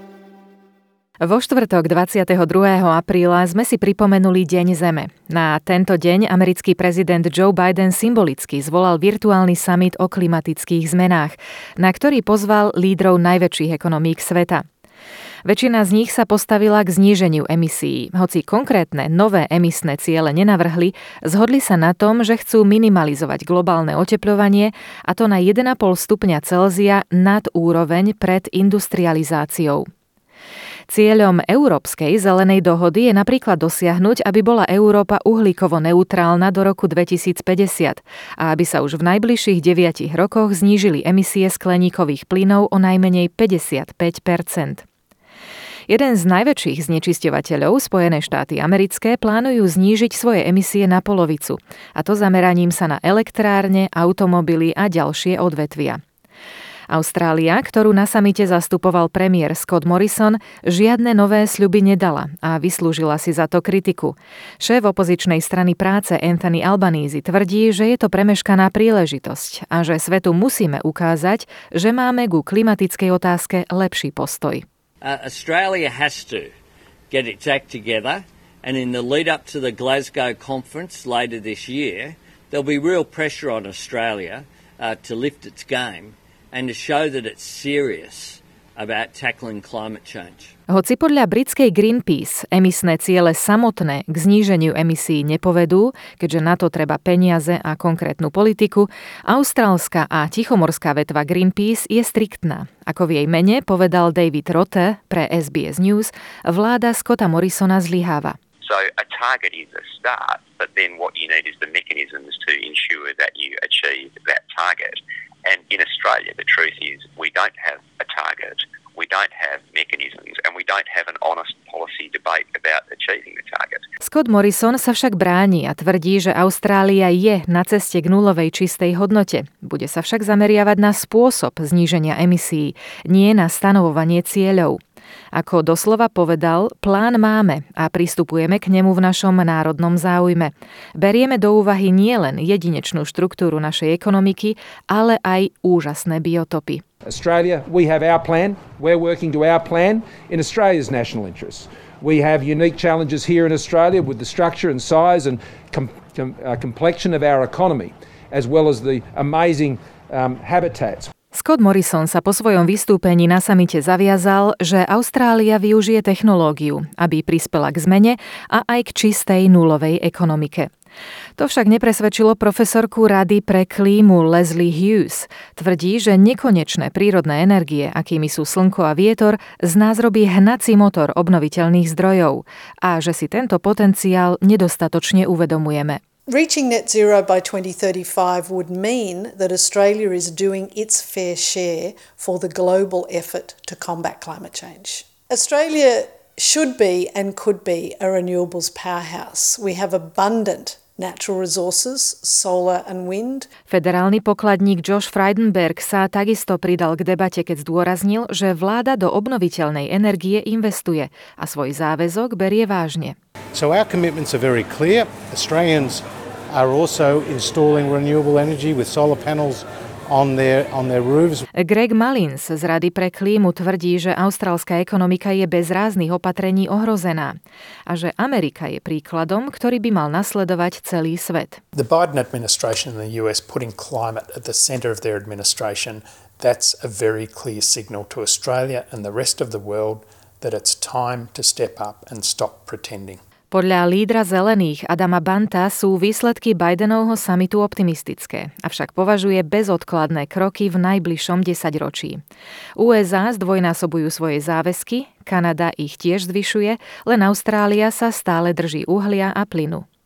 Vo štvrtok 22. apríla sme si pripomenuli Deň Zeme. Na tento deň americký prezident Joe Biden symbolicky zvolal virtuálny summit o klimatických zmenách, na ktorý pozval lídrov najväčších ekonomík sveta. Väčšina z nich sa postavila k zníženiu emisí. Hoci konkrétne nové emisné ciele nenavrhli, zhodli sa na tom, že chcú minimalizovať globálne oteplovanie a to na 1,5 stupňa Celzia nad úroveň pred industrializáciou. Cieľom Európskej zelenej dohody je napríklad dosiahnuť, aby bola Európa uhlíkovo neutrálna do roku 2050 a aby sa už v najbližších 9 rokoch znížili emisie skleníkových plynov o najmenej 55 Jeden z najväčších znečisťovateľov, Spojené štáty americké, plánujú znížiť svoje emisie na polovicu, a to zameraním sa na elektrárne, automobily a ďalšie odvetvia. Austrália, ktorú na samite zastupoval premiér Scott Morrison, žiadne nové sľuby nedala a vyslúžila si za to kritiku. Šéf opozičnej strany práce Anthony Albanese tvrdí, že je to premeškaná príležitosť a že svetu musíme ukázať, že máme ku klimatickej otázke lepší postoj. Uh, Australia has to get its act together, and in the lead up to the Glasgow conference later this year, there'll be real pressure on Australia uh, to lift its game and to show that it's serious about tackling climate change. Hoci podľa britskej Greenpeace emisné ciele samotné k zníženiu emisí nepovedú, keďže na to treba peniaze a konkrétnu politiku, austrálska a tichomorská vetva Greenpeace je striktná. Ako v jej mene povedal David Rotte pre SBS News, vláda Scotta Morrisona zlyháva. So a target is a start, but then what you need is the mechanisms to ensure that you achieve that target. And in Australia, the truth is we don't have target, we don't have mechanisms, and we don't have an honest policy debate about achieving the target. Scott Morrison sa však bráni a tvrdí, že Austrália je na ceste k nulovej čistej hodnote. Bude sa však zameriavať na spôsob zníženia emisí, nie na stanovovanie cieľov. Ako doslova povedal, plán máme a pristupujeme k nemu v našom národnom záujme. Berieme do úvahy nielen jedinečnú štruktúru našej ekonomiky, ale aj úžasné biotopy. Australia, we have our plan. We're working to our plan in Australia's national interests. We have unique challenges here in Australia with the structure and size and com- com- uh, complexion of our economy, as well as the amazing um, habitats. Scott Morrison sa po svojom vystúpení na samite zaviazal, že Austrália využije technológiu, aby prispela k zmene a aj k čistej nulovej ekonomike. To však nepresvedčilo profesorku Rady pre klímu Leslie Hughes. Tvrdí, že nekonečné prírodné energie, akými sú slnko a vietor, z nás robí hnací motor obnoviteľných zdrojov a že si tento potenciál nedostatočne uvedomujeme. Reaching net zero by 2035 would mean that Australia is doing its fair share for the global effort to combat climate change. Australia should be and could be a renewables powerhouse. We have abundant natural resources, solar and wind. Federálny pokladník Josh Frydenberg sa takisto pridal k debate, keď zdôraznil, že vláda do obnoviteľnej energie investuje a svoj záväzok berie vážne. So our commitments are very clear. Australians are also installing renewable energy with solar panels on their, on their roofs. Greg Malins z Rady pre klímu tvrdí, že austrálska ekonomika je bez ráznych opatrení ohrozená a že Amerika je príkladom, ktorý by mal nasledovať celý svet. The Biden administration in the US putting climate at the centre of their administration, that's a very clear signal to Australia and the rest of the world that it's time to step up and stop pretending. Podľa lídra zelených Adama Banta sú výsledky Bidenovho samitu optimistické, avšak považuje bezodkladné kroky v najbližšom desaťročí. USA zdvojnásobujú svoje záväzky, Kanada ich tiež zvyšuje, len Austrália sa stále drží uhlia a plynu.